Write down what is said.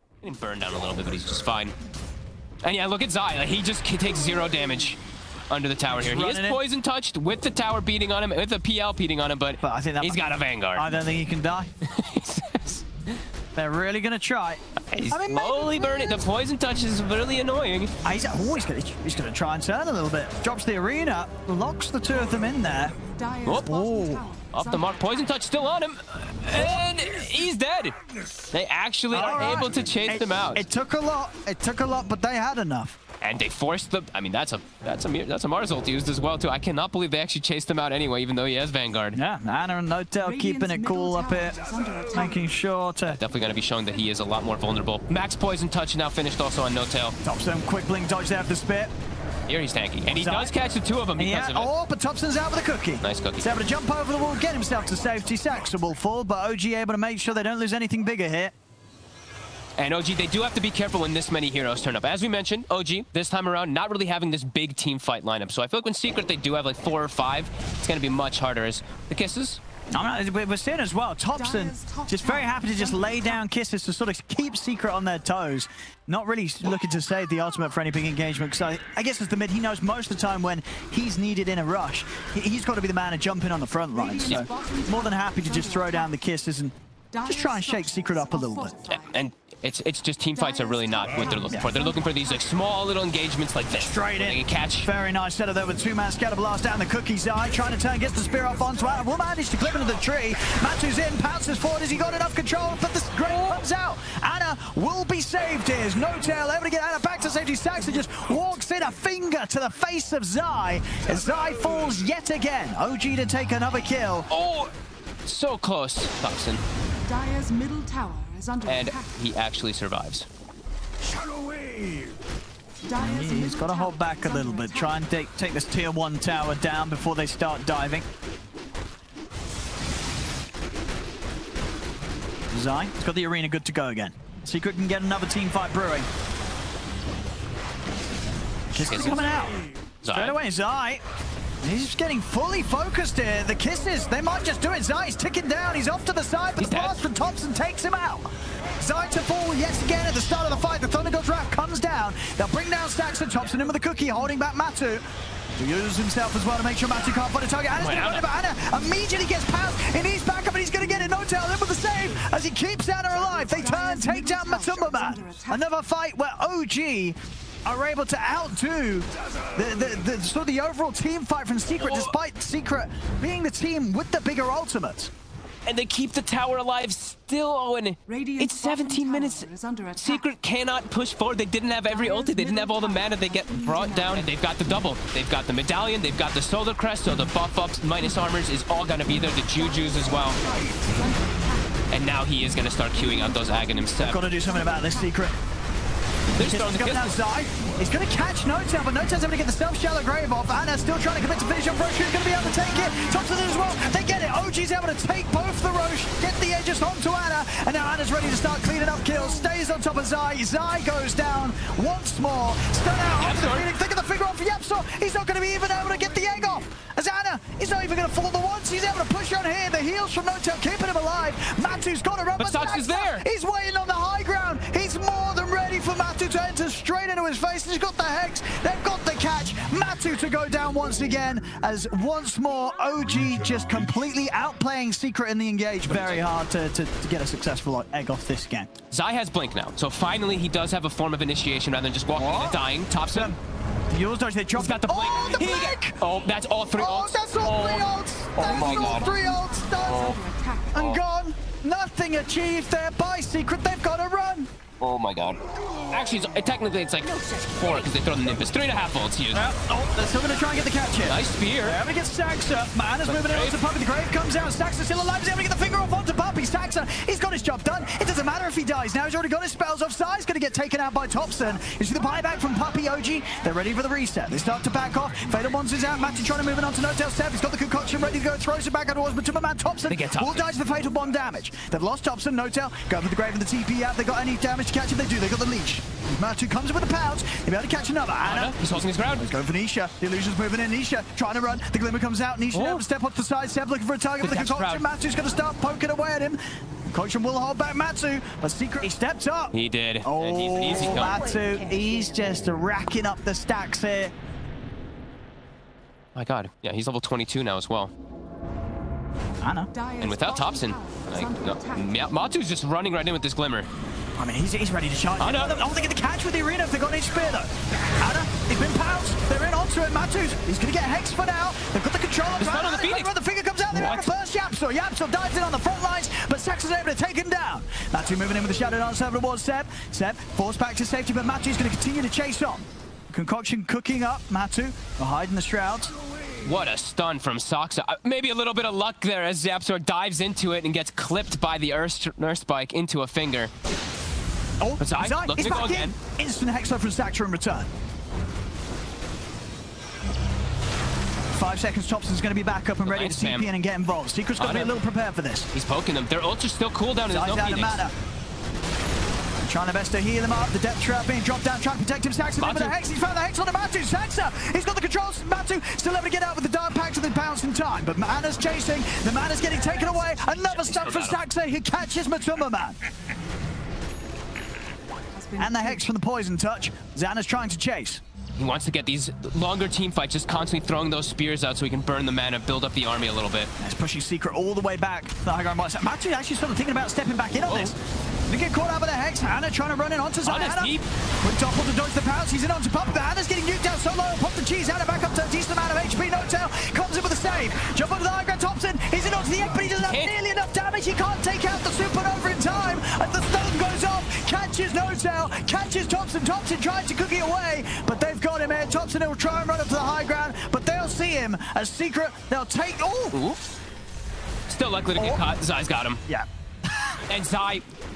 Getting burned down a little bit, but he's just fine. And yeah, look at Zai. Like, he just he takes zero damage under the tower here. He is running it. poison touched with the tower beating on him, with the PL beating on him, but, But I think that he's got a Vanguard. I don't think he can die. They're really going to try. he's I mean, slowly burning. The poison touch is really annoying. Ah, He's, oh, he's going to he's going to try and turn a little bit. Drops the arena, locks the two of them in there. Dyer's Whoop. Off the mark, poison touch still on him, and he's dead. They actually All are right. able to chase It- them out, It took a lot. It took a lot, but they had enough. And they forced the. I mean, that's a that's a Mir- that's a Mars ult used as well too. I cannot believe they actually chased him out anyway, even though he has Vanguard. Yeah, Ana and N0tail Radiant's keeping it cool middle up here, tower is under attack. making sure to Definitely going to be showing that he is a lot more vulnerable. Max poison touch now finished also on No Tail. Topson quick blink dodge there for the spit. Here he's tanky, and he Sorry. does catch the two of them because Yeah, of it. oh, but Topson's out with a cookie. Nice cookie. He's able to jump over the wall, get himself to safety. Saxon will fall, but OG able to make sure they don't lose anything bigger here. And OG, they do have to be careful when this many heroes turn up. As we mentioned, OG, this time around, not really having this big team fight lineup. So I feel like when Secret they do have like four or five, it's going to be much harder as the kisses. I'm not, we're seeing as well, Topson top just very happy to just lay down kisses to sort of keep Secret on their toes. Not really looking to save the ultimate for any big engagement. because I, I guess as the mid, he knows most of the time when he's needed in a rush, he, he's got to be the man to jump in on the front line. So more than happy to just throw down the kisses and just try and shake Secret up a little bit. And it's it's just team fights are really not what they're looking for. They're looking for these like small little engagements like this. Straight in. They can catch. Very nice setup there with two-man scatter blast down the cookie's eye. Trying to turn, gets the spear off onto Ana. Will manage to clip into the tree. Matu's in, pounces forward. Has he got enough control? But the grenade comes out. Ana will be saved here. There's no tail able to get Ana back to safety. Saxon just walks in a finger to the face of Zai. As Zai falls yet again. OG to take another kill. Oh, so close, Topson. Dire's middle tower is under And attack. he actually survives. Dire's hmm, He's middle got to hold back a little under bit. Try and take, take this tier one tower down before they start diving. Zai, he's got the arena good to go again. Secret can get another team fight brewing. Kisses Kisses. coming out. Zai. Straight away, Zai. He's getting fully focused here. The kisses, they might just do it. Zai's ticking down. He's off to the side, but He's the blast from Topson takes him out. Zai to fall yet again at the start of the fight. The Thunder God's Wrath comes down. They'll bring down Saxon. Topson in with the cookie, holding back Matu. He uses himself as well to make sure Matu can't find a target. Ana's going to Ana. run it, but Ana immediately gets pounced. He needs backup, and he's going to get it. N0tail in with the save as he keeps Ana alive. They turn, take down Matumbaman. Another fight where OG are able to outdo the, the, the sort of the overall team fight from Secret, despite Secret being the team with the bigger ultimate. And they keep the tower alive still, Owen. Radiant's It's 17 minutes. tower is under attack. Secret cannot push forward. They didn't have every Dyer's ulti. They didn't have all the mana. They get brought down. And they've got the double. They've got the medallion. They've got the solar crest. So the buff ups minus armors is all going to be there. The jujus as well. And now he is going to start queuing out those Aghanim himself. Got to do something about this Secret. He's coming outside. He's going to catch N0tail, but N0tail's able to get the self-shallow grave off. Ana still trying to commit to finish off Roche, who's going to be able to take it. Topson as well. They get it. OG's able to take both the Roche, get the edges onto Ana, and now Ana's ready to start cleaning up kills. Stays on top of Zai. Zai goes down once more. Stun out onto the. Phoenix. Think of the figure off for YapzOr. He's not going to be even able to get the egg off. As Ana, he's not even going to fall the once. He's able to push on here. The heals from N0tail keeping him alive. Matu's got to run. But Sox is there. He's waiting on the high ground. He's more than for Matu to enter straight into his face. He's got the hex. They've got the catch. Matu to go down once again as once more OG just completely outplaying Secret in the engage. Very hard to, to, to get a successful egg off this game. Zai has Blink now. So finally, he does have a form of initiation rather than just walking in and dying. Tops him. The Yours dodge, they drop He's got the Blink. Oh, the blink! get- oh, that's all three Oh, ults. that's all three Oh. ults. Oh That's my all God. three ults done under attack. and oh. gone. Nothing achieved there by Secret. They've got to run. Oh my god. Actually, it's, technically it's like four because they throw the Nimbus. Three and a half volts here. Yeah, uh, oh, they're still going to try and get the catch here. Nice spear. They're going to get Saksa. Mana's moving in onto Puppey. The Grave comes out. Saksa's still alive. He's able to get the finger off onto Puppey. Saksa, he's got his job done. It doesn't matter if he dies. Now he's already got his spells off. Zai's going to get taken out by Topson. You see the buyback from Puppey OG. They're ready for the reset. They start to back off. Fatal Monsters out. Matty trying to move in onto N0tail Step. He's got the concoction ready to go. Throws it back out towards Matuma Man. Topson They get Topson. will dies the Fatal Bond damage. They've lost Topson. No Tail. Go for the Grave and the TP out. They got any damage to catch if They do. They got the leash. Matu comes in with the pounce. They'll be able to catch another. Ana, Ana he's holding his ground. He's going for Nisha. The illusion's moving in. Nisha trying to run. The glimmer comes out. Nisha Oh. able to step off the side. Step looking for a target Good with the concoction. Matsu's going to start poking away at him. Concoction will hold back Matsu, but Secret, he stepped up. He did. Oh, and he's oh, easy kill. Matsu, he's just racking up the stacks here. My God. Yeah, he's level 22 now as well. Anna. And without Topson, like, no, Matu's just running right in with this glimmer. I mean, he's, he's ready to charge. Ana. Oh, they get the catch with the arena if they've got any spear, though. Ana, he's been pounced. They're in onto him. Matu's, he's going to get Hex for now. They've got the control. It's not on the Phoenix. The finger comes out. They're to burst YapzOr. YapzOr dives in on the front lines, but Sax is able to take him down. Matu moving in with the shadow dance over towards Ceb. Ceb forced back to safety, but Matu's going to continue to chase on. Concoction cooking up. Matu hiding the shrouds. What a stun from Saksa. Uh, maybe a little bit of luck there as Zapsor dives into it and gets clipped by the Earth Nurse Spike into a finger. Oh, Zai Zai, looking he's to go back in. Instant Hexler from Saxter in return. Five seconds, Topson's going to be back up and ready Nice, to TP fam. in and get involved. Secret's got to be a little prepared for this. He's poking them. Their ultra's still cooldown and there's no Phoenix. mana. Trying their best to heal him up. The depth trap being dropped down, trying to protect him. Saxon with the hex. He's found the hex on the Matu. Saksa, he's got the controls. Matu still able to get out with the dark pact and the bounce in time. But Mana's chasing. The Mana's getting taken away. Another stun for Saksa. He catches Matumbaman. And the hex from the poison touch. Xana's trying to chase. He wants to get these longer team fights, just constantly throwing those spears out so he can burn the mana, build up the army a little bit. It's pushing Secret all the way back. The high ground boss. Matu actually sort of thinking about stepping back in on Oh. this. They get caught out by the hex. Hannah trying to run in onto. Hannah's Hannah deep. with Doppel to dodge the pounce. He's in onto Puppey, but Hannah's getting nuked down so low. Pop the cheese. Hannah back up to a decent amount of HP. N0tail. Comes in with a save. Jump onto the high ground. Topson. He's in onto the egg, but he doesn't have Hit. nearly enough damage. He can't take out the supernova in time. Catches N0tail. Catches Topson. Topson tries to cook it away, but they've got him here. Topson will try and run up to the high ground, but they'll see him as Secret. They'll take. Oh! Still likely to get Oh. caught. Zai's got him. Yeah. And Zai...